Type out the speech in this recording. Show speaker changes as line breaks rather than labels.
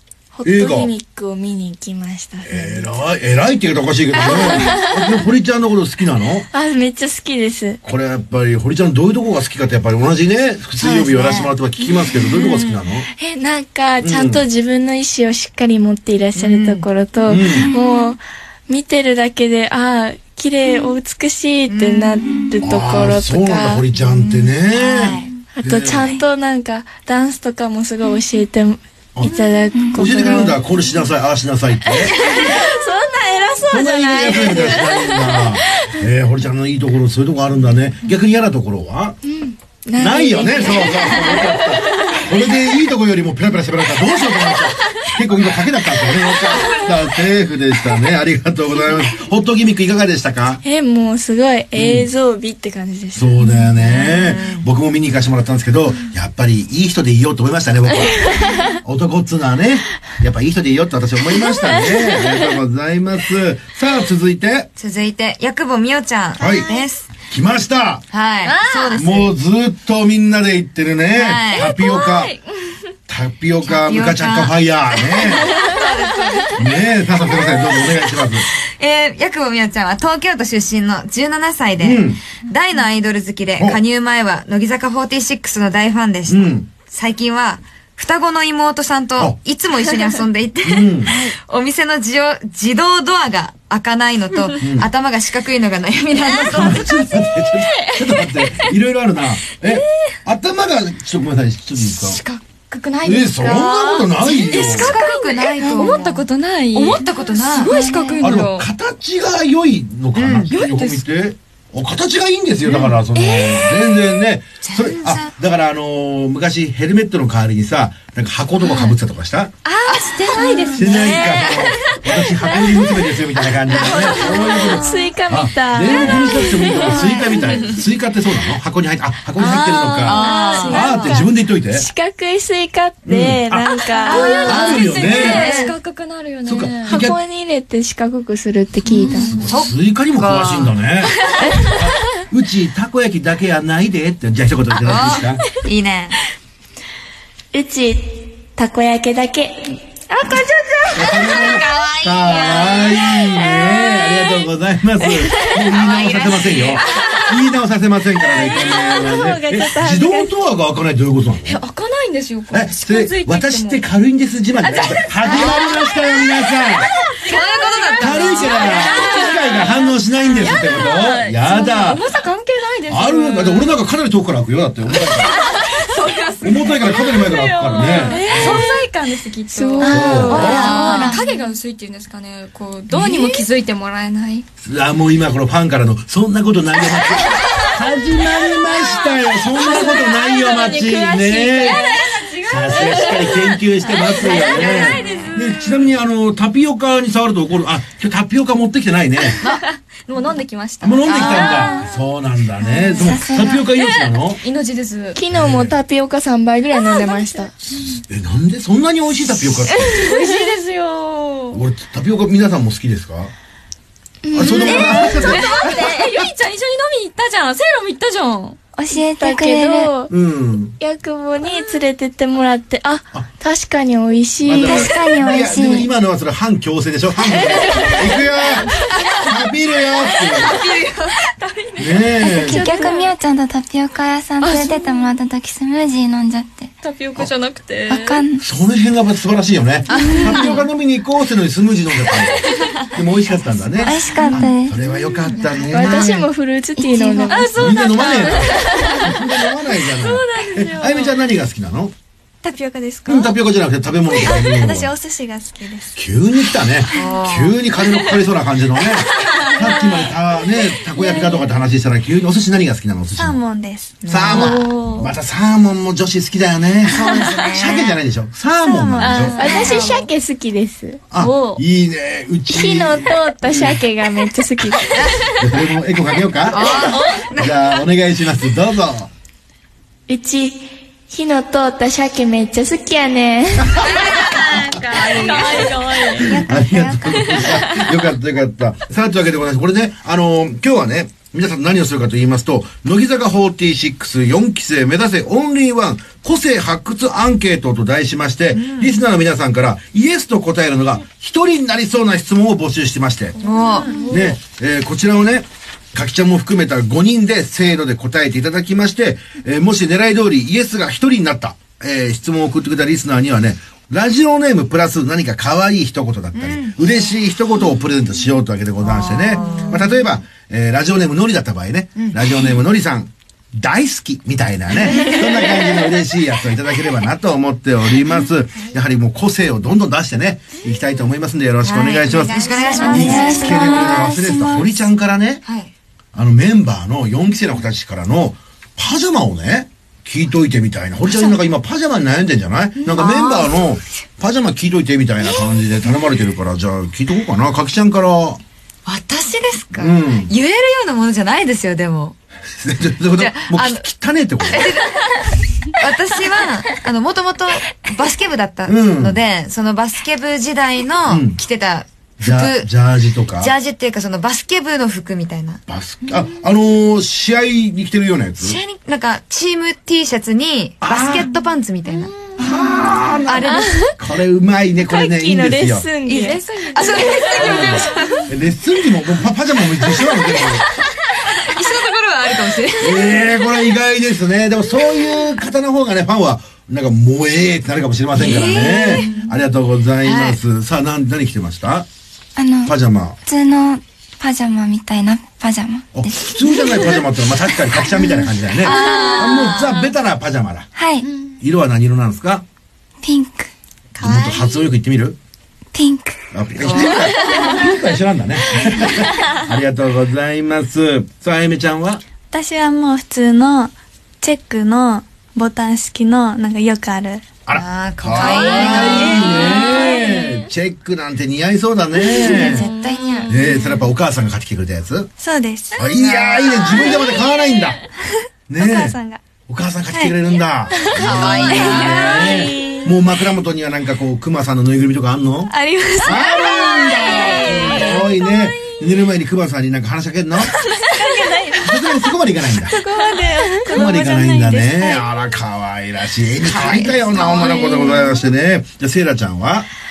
ホ
映
ッ
画
トギミックを見に行きました。
えらい、えらいって言うとおかしいけどね。あで も堀ちゃんのこと好きなの
あ、めっちゃ好きです。
これやっぱり堀ちゃんどういうとこが好きかってやっぱり同じね、水曜日やらせてもらっては聞きますけど、どういうとこが好きなの
え、なんか、ちゃんと自分の意思をしっかり持っていらっしゃるところと、
うん
もう、見てるだけで、ああ、綺麗、お美しいってなるとこ
あ
ろ
ーそう
と
なんだ、
か、
堀ちゃんってね。
あと、ちゃんとなんか、ダンスとかもすごい教えていただくこ
教
と
えてくれるん
が。
だ、これしなさい、ああしな さいって。
そんな偉そうじゃない。
いいですえー、堀ちゃんのいいところ、そういうとこあるんだね。逆に嫌なところは、ないよね、そうそうそう。よかったこれでいいとこよりもペラペラ喋られたらどうしようと思って。結構今賭けだったんですよね。よかったセーフでしたね。ありがとうございます。ホットギミックいかがでしたか
え、もうすごい映像美って感じでした。
そうだよね。僕も見に行かせてもらったんですけど、やっぱりいい人でいいよと思いましたね、僕は。男っつうのはね、やっぱいい人でいいよって私思いましたね。ありがとうございます。さあ、続いて、
続いて、薬母美代ちゃん
はい
です。
来ました
はい。そうです。
もうずっとみんなで行ってるね。
はい
タピオカ。タピオカ、
タピオ
ム
カ
カチャッカファイヤーね。ねえ、さあ、すみません、どうぞお願いします。
えー、薬母美代ちゃんは東京都出身の17歳で、
うん
大のアイドル好きで
お、
加入前は乃木坂46の大ファンでした。
うん
最近は、双子の妹さんと
お
いつも一緒に遊んでいて、
ん
お店の自動自動ドアが開かないのと、頭が四角いのが悩みなんだそうです。
ちょっと待って、ちょっと待って、いろいろあるな。え、頭が、ちょっとごめんなさい、ちょっといいですか
かくな
え、そんなことないよ。
四角くないと
思ったことない
思ったことない。
すごい四角いの
あの、
よ
形が良いのかな、
うん
横見て。お形がいいんですよだからその、全然ねそれ
全然
あだからあのー昔ヘルメットの代わりにさなんか箱とかかぶってたとかした、
あー、してないです
して
ね。
ないか私箱入り娘ですよみたいな感じでねそういうこと
スイカみ
あ
たい
全然気にしなくてもいいからスイカみたいスイカってそうなの箱に入ってあ箱に入ってるのかあーって自分で言っといて
四角いスイカって、
うんあ
なんか
あるよね
四角くなるよね。
そっかいけ
箱に入れて四角くするって聞いた、
スイカにも詳しいんだね。あうち、たこ焼きだけやないでって、じゃあ一言いただけますか
いいね。
うちたこ焼きだけあかちゃち
かわいいね。ありがとうございます。もう言い直させませんよ。言い直させませんから ね、イケメンはね。え自動ドアが開かないってどういうことなの
いや開かないんですよ。これ
え、それ
近づい、てきても
私って軽いんです自慢で。始まりましたよ、皆さん。
そういうことだったんだ
軽いから、機械が反応しないんですってことやだ。
重さ関係ないですよ。
あるだって俺なんかかなり遠くから開くよだって重たいから重たいからかなり前から開くからね
存在感ですきっと。あー影が薄いっていうんですかね。こうどうにも気づいてもらえない。
あもう今このファンからの「そんなことないよ待ち」始まりましたよそんなことないよ待ちねさすがしっかり研究してますよねでちなみにあのタピオカに触ると怒るあ今日タピオカ持ってきてないね
もう飲んできました。
もう飲んできたんだそうなんだねでもタピオカ命なの
命です。
昨日もタピオカ3杯ぐらい飲んでました
えなんでそんなに美味しいタピオ カって
美味しいですよ。
俺タピオカ皆さんも好きですかあれそうでもない
え、ゆいちゃん一緒に飲み行ったじゃん。セイロも行ったじゃん。
教えて
だ
くれ
け
る
ど
うん
薬母に連れてってもらってあ確かに美味しい
確
かに美味しい
でも今のはそれ反強制でしょ反 強制行くよ食べるよっていうねえ
結局みおちゃんとタピオカ屋さん連れてってもらった時スムージー飲んじゃって
タピオカじゃなくて。
わかんない
その辺が素晴らしいよねタピオカ飲みに行こうってのにスムージー飲んじゃったのでも美味しかったんだね
美味しかったで
それは良かったね
私もフルーツティー飲んでます
みんな飲まないよみんな飲まないじゃないそうなんですよあゆみちゃん何が好きなの
タピオカですか
うんタピオカじゃなくて食べ物だよね
私お寿司が好きです
急に来たね。急に金のかかりそうな感じ のね。さっきまでた、ね、たこ焼きだとかって話したら急にお寿司何が好きなのお寿司
サー
の。
モンです
サーモン。またサーモンも女子好きだよね。鮭じゃないでしょ。サーモンなんでしょ。
私鮭好きです
あ、いいね。うち。
火の通った鮭がめっちゃ好 きです
これもエコかけようか。じ ゃあ、お願いします。どうぞ。
うち、火の通った鮭めっちゃ好きやねん。
ありがとうございます。よかったよかった。さあ、というわけでございます。これね、あのー今日はね、皆さん何をするかと言いますと、乃木坂464期生目指せオンリーワン個性発掘アンケートと題しまして、リスナーの皆さんからイエスと答えるのが一人になりそうな質問を募集してまして、
も
ね、えーこちらをね、かきちゃんも含めた5人で、せーので答えていただきまして、えーもし狙い通りイエスが1人になった、えー質問を送ってくれたリスナーにはね、ラジオネームプラス何か可愛い一言だったり、嬉しい一言をプレゼントしようというわけでございましてね。まあ、例えば、えーラジオネームのりだった場合ね、ラジオネームのりさん、大好きみたいなね、そんな感じの嬉しいやつをいただければなと思っております。やはりもう個性をどんどん出してね、いきたいと思いますんでよろしくお願いします。
よろしくお願いします。
いつけれこれ忘れてた堀ちゃんからね、
はい。
あのメンバーの4期生の子たちからのパジャマをね、聞いといてみたいな。堀ちゃんなんか今パジャマに悩んでんじゃないなんかメンバーのパジャマ聞いといてみたいな感じで頼まれてるから、じゃあ聞いとこうかな。かきちゃんから、
私ですか、
うん
言えるようなものじゃないですよ、でも。
ちょちょ ちょもう
じゃあ
き汚ねえってこと
私は、あの、もともとバスケ部だったので、そのバスケ部時代の
うん
着てた
ジ
服、
ャジャージとか。
ジャージっていうかそのバスケ部の服みたいな。
バスあ、あのー、試合に来てるようなやつ
試合に、なんか、チーム T シャツに、バスケットパンツみたいな。あれです。
これうまいね、これね、いいん
の
で
レ
す
ッ
よ。
スン
いい
で。
です。あ、そうです。
レッスン着も、もうパパジャマも一緒なので も
一緒のところはあるかもしれない。
ええこれ意外ですね。でもそういう方の方がね、ファンは、なんか、萌えってなるかもしれませんからね。ありがとうございます。さあ、なん、何着てました
あの
パジャマ。
普通のパジャマみたいなパジャマ
あ、普通じゃないパジャマってのは、まあ確かにかきちゃんみたいな感じだよね。あもうザ・ベタなパジャマだ。
はい、
色は何色なんですか
ピンク
もっと初音よく言ってみる
ピンク
あ、ピンク。僕は一緒なんだね。 ありがとうございます。さあ、あゆめちゃんは
私はもう普通のチェックのボタン式のなんかよくある
あら、
あー、か
か
わいい
わいいね。チェックなんて似合いそうだね。
絶対似合う。
えー、それやっぱお母さんが買ってきてくれたやつ
そうです
あいやー、いいね。自分でまた買わないんだ。ねえ。
お母さんが
お母さん買ってきてくれるんだ。
かわいいな。
ねえもう枕元にはなんかこう、熊さんのぬいぐるみとかあんの
あります
あるんだすごいね。寝る前にクマさんになんか話しか けんのさすがにそこまでいかないんだ。そこまで。いかないんだね。あら、可愛らしい。絵に描いたような女の子でございましてね。じゃあ、セイラちゃんは